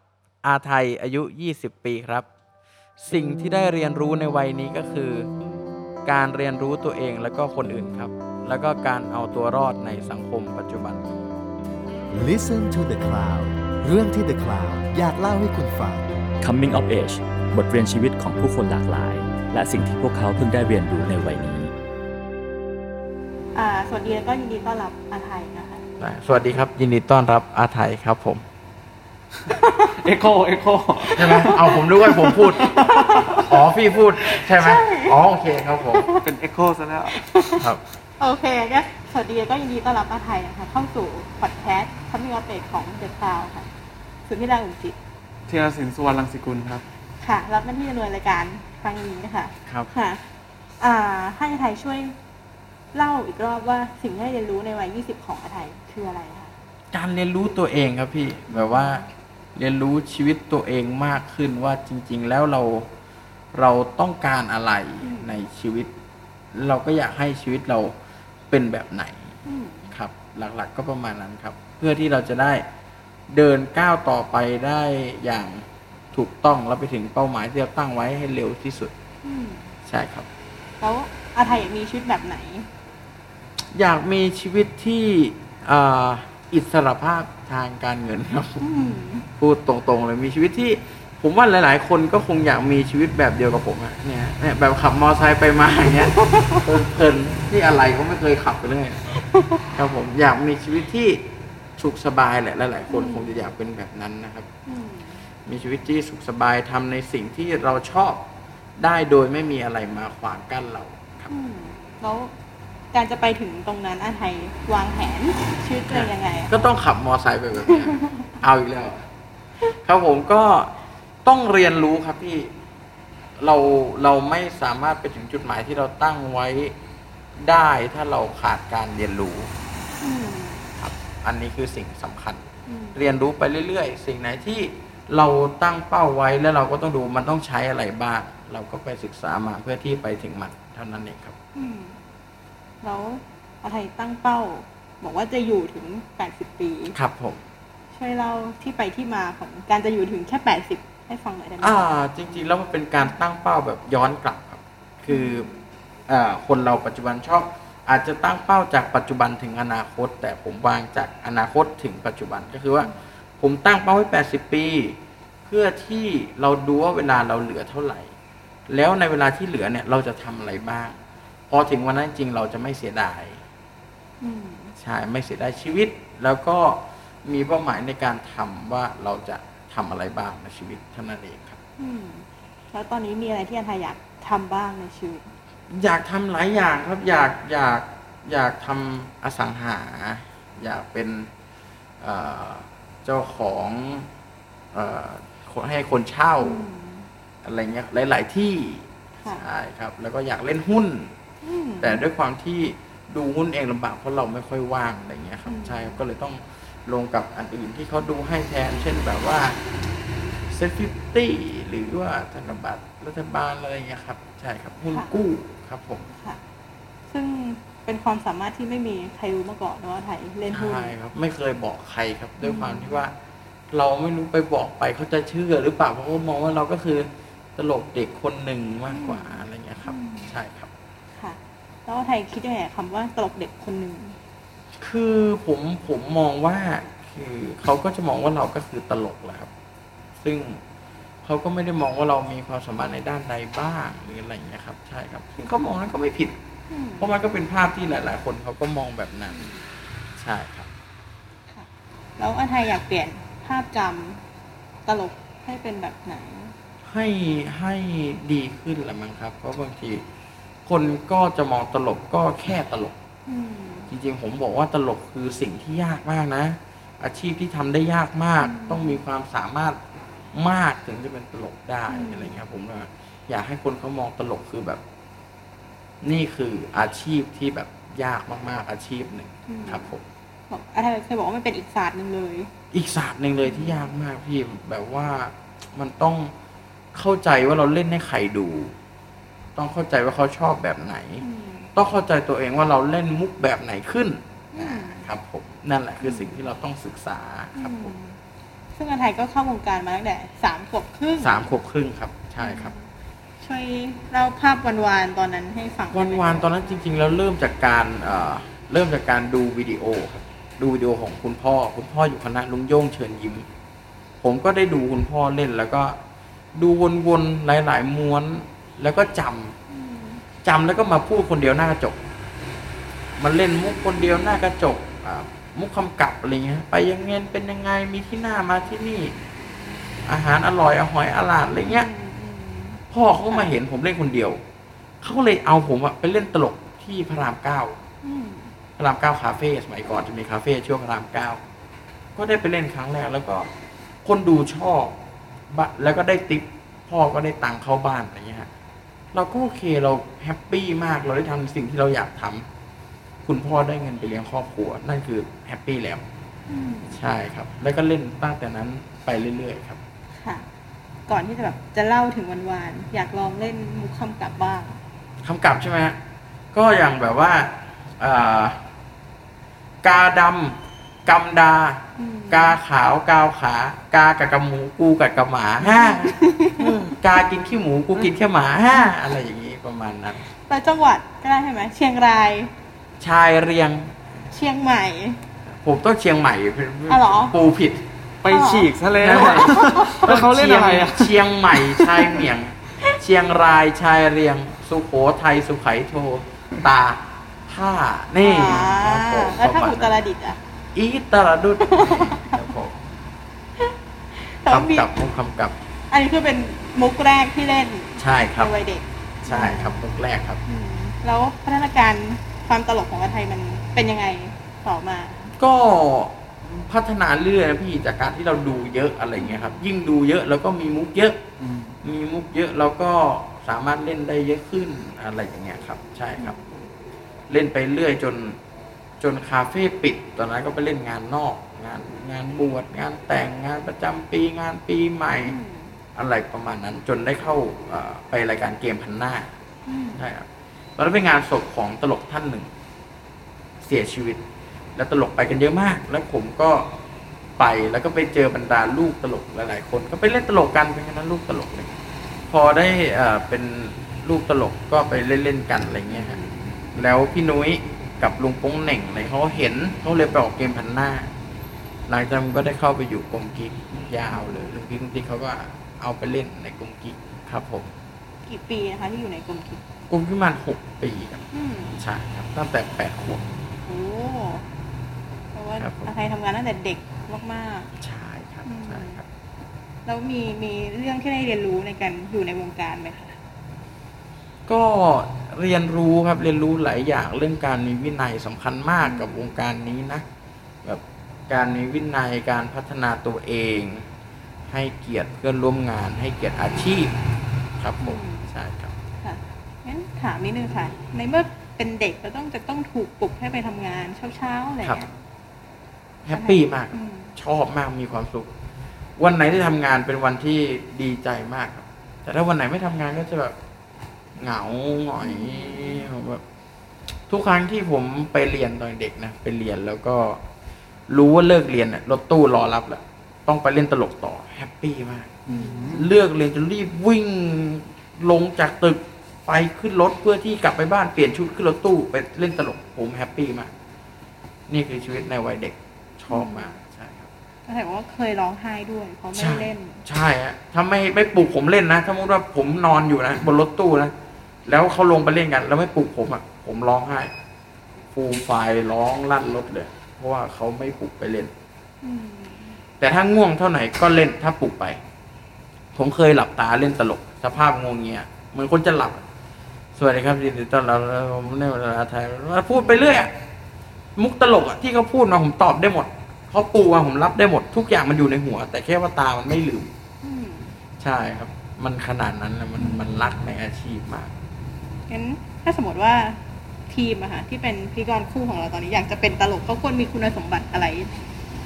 อาไทยอายุ 20 ปีครับ สิ่งที่ได้เรียนรู้ในวัยนี้ก็คือ การเรียนรู้ตัวเองแล้วก็คนอื่นครับ แล้วก็การเอาตัวรอดในสังคมปัจจุบัน Listen to the Cloud เรื่องที่ The Cloud อยากเล่าให้คุณฟัง Coming of Age บทเรียนชีวิตของผู้คนหลากหลาย และสิ่งที่พวกเขาเพิ่งได้เรียนรู้ในวัยนี้อ่าสวัสดีแล้วก็ยินดีต้อนรับอาไทยนะคะ สวัสดีครับ ยินดีต้อนรับอาไทยครับผม เอ็โคเอ็โคใช่ไหมเอาผมรู้ว่าผมพูด อ๋อพี่พูดใช่ไหมอ๋อโอเคครับผม เป็นเอ็โคซะแล้ว ครับ โอเคก็สวัสดีแล้วก็ยินดีต้อนรับอาไทยนะคะเข้าสู่พอดแคสต์คัมมิ่งอัปเดตของเดอะคลาวค่ะ สุดที่ดาอุ่นจิตเทียรศิลป์สุวรรณรังสิกุลครับ ค่ะ รับหน้าที่ดำเนินรายการครั้งนี้นะคะครับ ค่ะ อ่าให้อาไทยช่วยเล่าอีกรอบว่าสิ่งที่ได้เรียนรู้ในวัย 20 ของอาไทยคืออะไรคะ การเรียนรู้ตัวเองครับพี่แบบว่า เรียนรู้ชีวิตตัวเองมากขึ้นว่าจริง ๆ แล้วเราเราต้องการอะไรในชีวิต เราก็อยากให้ชีวิตเราเป็นแบบไหนอืมครับ หลักๆก็ประมาณนั้นครับ เพื่อที่เราจะได้เดินก้าวต่อไปได้อย่างถูกต้องแล้วไปถึงเป้าหมายที่เราตั้งไว้ให้เร็วที่สุดอืมใช่ครับ แล้วอาไทยอยากมีชีวิตแบบไหน อยากมีชีวิตที่อ่า อิสรภาพทางการเงินครับอืมพูดตรงๆเลยมีชีวิตที่ผมว่าหลาย ๆ คนก็คงอยากมีชีวิตแบบเดียวกับผมอะเนี่ยเนี่ยแบบขับมอไซค์ไปมาอย่างเงี้ยเพลินๆที่อะไรก็ไม่เคยขับไปเลยครับผมอยากมีชีวิตที่สุขสบายแหละหลาย ๆ คนคงจะอยากเป็นแบบนั้นนะครับอืมมีชีวิตที่สุขสบายทำในสิ่งที่เราชอบได้โดยไม่มีอะไรมาขวางกั้นเราครับอืมแล้ว การจะไปถึงตรงนั้นอาไทยวางแผนชีวิตตัวเองยังไงอะก็ต้องขับมอไซค์ไปแบบเนี้ยเอาอีกแล้ว ครับผมก็ต้องเรียนรู้ครับพี่ เราเราไม่สามารถไปถึงจุดหมายที่เราตั้งไว้ได้ถ้าเราขาดการเรียนรู้อืมครับ อันนี้คือสิ่งสำคัญอืมเรียนรู้ไปเรื่อยๆ สิ่งไหนที่เราตั้งเป้าไว้แล้วเราก็ต้องดูมันต้องใช้อะไรบ้าง เราก็ไปศึกษามาเพื่อที่ไปถึงมันเท่านั้นเองครับอืม แล้วอาไทยตั้งเป้า บอกว่าจะอยู่ถึง 80 ปี ครับผม ช่วยเล่าที่ไปที่มาของการจะอยู่ถึงแค่ 80 ให้ฟังหน่อยได้ไหมอ่า จริง ๆ แล้วมันเป็นการตั้งเป้าแบบย้อนกลับครับ คืออ่าคนเราปัจจุบันชอบ อาจจะตั้งเป้าจากปัจจุบันถึงอนาคต แต่ผมวางจากอนาคตถึงปัจจุบันก็คือว่า ผมตั้งเป้าไว้ 80 ปี เพื่อที่เราดูว่าเวลาเราเหลือเท่าไหร่ แล้วในเวลาที่เหลือเนี่ยเราจะทำอะไรบ้าง พอถึงวันนั้นจริงเราจะไม่เสียดายอืมใช่ไม่เสียดายชีวิต แล้วก็มีเป้าหมายในการทำว่าเราจะทำอะไรบ้างในชีวิตเท่านั้นเองครับอืมแล้วตอนนี้มีอะไรที่อาไทยอยากทำบ้างในชีวิต อยากทำหลายอย่างครับอยากอยากอยากทำอสังหา อยากเป็นเอ่อเจ้าของเอ่อคนให้คนเช่าอืมอะไรเงี้ยหลาย ๆ ที่ค่ะใช่ครับ แล้วก็อยากเล่นหุ้นอืม แต่ด้วยความที่ดูหุ้นเองลำบากเพราะเราไม่ค่อยว่างอะไรเงี้ยครับอืมใช่ครับก็เลยต้องลงกับอันอื่นที่เขาดูให้แทน เช่นแบบว่าเซฟิตี้หรือว่าธนบัตรรัฐบาลอะไรเงี้ยครับใช่ครับหุ้นกู้ครับผมค่ะซึ่งเป็นความสามารถที่ไม่มีใครรู้มาก่อนนะว่าไทยเล่นหุ้นใช่ครับไม่เคยบอกใครครับ ด้วยความที่ว่า เราไม่รู้ไปบอกไปเขาจะเชื่อหรือเปล่าเพราะว่ามองว่าเราก็คือตลกเด็กคนหนึ่งมากกว่าอะไรเงี้ยครับอืมใช่ครับค่ะ แล้วไทยคิดยังไงกับคำว่าตลกเด็กคนหนึ่ง คือผมผมมองว่าคือเขาก็จะมองว่าเราก็คือตลกแหละครับ ซึ่งเขาก็ไม่ได้มองว่าเรามีความสามารถในด้านใดบ้างหรืออะไรอย่างเงี้ยครับ ใช่ครับซึ่งเขามองนั้นก็ไม่ผิด อืม เพราะมันก็เป็นภาพที่หลาย ๆ คนเขาก็มองแบบนั้น ใช่ครับค่ะแล้วอาไทยอยากเปลี่ยนภาพจำตลกให้เป็นแบบไหน ให้ให้ดีขึ้นแหละมั้งครับ เพราะบางที คนก็จะมองตลกก็แค่ตลกอืมจริงๆ ผมบอกว่าตลกคือสิ่งที่ยากมากนะ อาชีพที่ทำได้ยากมากอืมต้องมีความสามารถมากถึงจะเป็นตลกได้อืมอะไรเงี้ยผมว่าอยากให้คนเขามองตลกคือแบบ นี่คืออาชีพที่แบบยากมากๆ อาชีพหนึ่งครับผมบอกอาไทยเคยบอกว่ามันเป็นอีกศาสตร์หนึ่งเลย อีกศาสตร์หนึ่งเลยที่ยากมากพี่แบบว่ามันต้องเข้าใจว่าเราเล่นให้ใครดู ต้องเข้าใจว่าเขาชอบแบบไหนอืมต้องเข้าใจตัวเองว่าเราเล่นมุกแบบไหนขึ้นอืมครับผมนั่นแหละคือสิ่งที่เราต้องศึกษาครับผมอืมซึ่งอาไทยก็เข้าวงการมาตั้งแต่สามขวบครึ่งสามขวบครึ่งครับ ใช่ครับ ช่วยเล่าภาพวันวานๆตอนนั้นให้ฟังวันวานๆตอนนั้นจริง ๆ แล้วเริ่มจากการเอ่อเริ่มจากการดูวิดีโอครับดูวิดีโอของคุณพ่อ คุณพ่ออยู่คณะลุงโย่งเชิญยิ้ม ผมก็ได้ดูคุณพ่อเล่นแล้วก็ดูวนๆหลาย ๆ ม้วน แล้วก็จำอืมจำแล้วก็มาพูดคนเดียวหน้ากระจก มันเล่นมุกคนเดียวหน้ากระจกอ่ามุกคำกับอะไรเงี้ยไปยังไงเป็นยังไงมีที่หน้ามาที่นี่ อาหารอร่อยอหอยอลาดอะไรเงี้ยอืมอืมพ่อเขาก็มาเห็นผมเล่นคนเดียวเขาก็เลยเอาผมอะไปเล่นตลกที่พระรามเก้าอืมพระรามเก้าคาเฟ่สมัยก่อนจะมีคาเฟ่ชื่อว่าพระรามเก้าก็ได้ไปเล่นครั้งแรกแล้วก็ คนดูชอบบะแล้วก็ได้ติปพ่อก็ได้ตังค์เข้าบ้านอะไรเงี้ยฮะ เราก็โอเคเราแฮปปี้มากเราได้ทำสิ่งที่เราอยากทำคุณพ่อได้เงินไปเลี้ยงครอบครัว นั่นคือแฮปปี้แล้วอืมใช่ครับ แล้วก็เล่นตั้งแต่นั้นไปเรื่อยๆครับ ค่ะ ก่อนที่จะแบบจะเล่าถึงวันวานๆอยากลองเล่นมุกคำกลับบ้างคำกลับใช่ไหมฮะก็อย่างแบบว่าอ่ากาดำ กำดาอืมกาขาวกาวขา กากับกระหมูกูกับกระหมาฮ่าอืมกากินขี้หมูกูกินแค่หมาฮ่าอะไรอย่างนี้ประมาณนั้นแล้วจังหวัดก็ได้ใช่ไหมเชียงราย ชายเรียง เชียงใหม่ ผมต้องเชียงใหม่อ๋อเหรอ ปูผิดไปฉีกซะแล้วแล้วเขาเล่นอะไรอะเชียงใหม่ชายเหมียง เชียงรายชายเรียง สุโขทัยสุไขโทตาท่านี่อ่าครับผมแล้วถ้าประมอุณตรนั้นดิตถ์อะ อีตรดุดครับผมแต่ว่ามีคำกับมุกคำกับ อันนี้คือเป็นมุกแรกที่เล่นใช่ครับในวัยเด็ก ใช่ครับมุกแรกครับอืมแล้วพัฒนาการความตลกของอาไทยมันเป็นยังไงต่อมา ก็พัฒนาเรื่อยนะพี่จากการที่เราดูเยอะอะไรเงี้ยครับ ยิ่งดูเยอะแล้วก็มีมุกเยอะมีมุกเยอะแล้วก็สามารถเล่นได้เยอะขึ้นอะไรอย่างเงี้ยครับ ใช่ครับ เล่นไปเรื่อยจน จนคาเฟ่ปิด ตอนนั้นก็ไปเล่นงานนอกงานงานบวชงานแต่งงานประจำปีงานปีใหม่ อะไรประมาณนั้น จนได้เข้าเอ่อไปรายการเกมพันหน้าอืมใช่ครับตอนนั้นเป็นงานศพของตลกท่านหนึ่ง เสียชีวิต แล้วตลกไปกันเยอะมาก แล้วผมก็ไปแล้วก็ไปเจอบรรดาลูกตลกหลาย ๆ คน ก็ไปเล่นตลกกันเป็นคณะลูกตลกเลยพอได้เอ่อเป็นลูกตลกก็ไปเล่นๆกันอะไรเงี้ยฮะแล้วพี่นุ้ย กับลุงโป้งเหน่งอะไรเขาเห็นเขาเลยไปออกเกมพันหน้า หลังจากนั้นก็ได้เข้าไปอยู่กรมกิ๊กยาวเลยลุงกิ๊กลุงกิ๊กเขาก็เอาไปเล่นในกรมกิ๊กครับผมกี่ปีนะคะที่อยู่ในกรมคิดกรมกิ๊กประมาณหกปีครับอืมใช่ครับ ตั้งแต่แปดขวบ โอ้เพราะว่าครับผม อาไทยทำงานตั้งแต่เด็กมาก ใช่ครับอืม ใช่ครับ ๆ แล้วมีมีเรื่องที่ได้เรียนรู้ในการอยู่ในวงการไหมคะ ก็เรียนรู้ครับเรียนรู้หลายอย่างเรื่องการมีวินัยสำคัญมากกับวงการนี้นะแบบการมีวินัยการพัฒนาตัวเอง ให้เกียรติเพื่อนร่วมงาน ให้เกียรติอาชีพครับผมใช่ครับค่ะงั้นถามนิดนึงค่ะ ในเมื่อเป็นเด็กเราต้องจะต้องถูกปลุกให้ไปทำงานเช้าๆอะไรครับเงี้ยแฮปปี้มากอืมชอบมากมีความสุข วันไหนที่ทำงานเป็นวันที่ดีใจมากครับ แต่ถ้าวันไหนไม่ทำงานก็จะแบบ เหงาหงอยแบบทุกครั้งที่ผมไปเรียนตอนเด็กนะไปเรียนแล้วก็ รู้ว่าเลิกเรียนน่ะรถตู้รอรับแล้วต้องไปเล่นตลกต่อแฮปปี้มากเลือกเรียนจะรีบวิ่งลงจากตึกไปขึ้นรถเพื่อที่กลับไปบ้านเปลี่ยนชุดขึ้นรถตู้ไปเล่นตลกผมแฮปปี้มาก นี่คือชีวิตในวัยเด็กชอบมากใช่ครับก็แต่ว่าเคยร้องไห้ด้วยเพราะไม่ใช่ได้เล่น ใช่ฮะถ้าไม่ไม่ปลุกผมเล่นนะถ้าสมมติว่าผมนอนอยู่นะบนรถตู้นะ แล้วเขาลงไปเล่นกัน แล้วไม่ปลุกผมอะ ผมร้องไห้ฟูมไฟายร้องลั่นรถเลย เพราะว่าเขาไม่ปลุกไปเล่นอืมแต่ถ้าง่วงเท่าไหร่ก็เล่นถ้าปลุกไป ผมเคยหลับตาเล่นตลก สภาพงวงเงียเหมือนคนจะหลับอะสวัสดีครับยินดีต้อนรับผมในเวลาไทยพูดไปเรื่อยอะมุกตลกอะที่เขาพูดมาผมตอบได้หมดเขาปูมาผมรับได้หมดทุกอย่างมันอยู่ในหัว แต่แค่ว่าตามันไม่ลืมอืมใช่ครับ มันขนาดนั้นแล้วมันมันรักในอาชีพมาก งั้นถ้าสมมติว่าทีมอะค่ะที่เป็นพธี่กรคู่ของเราตอนนี้อยากจะเป็นตลกเขาควรมีคุณสมบัติอะไร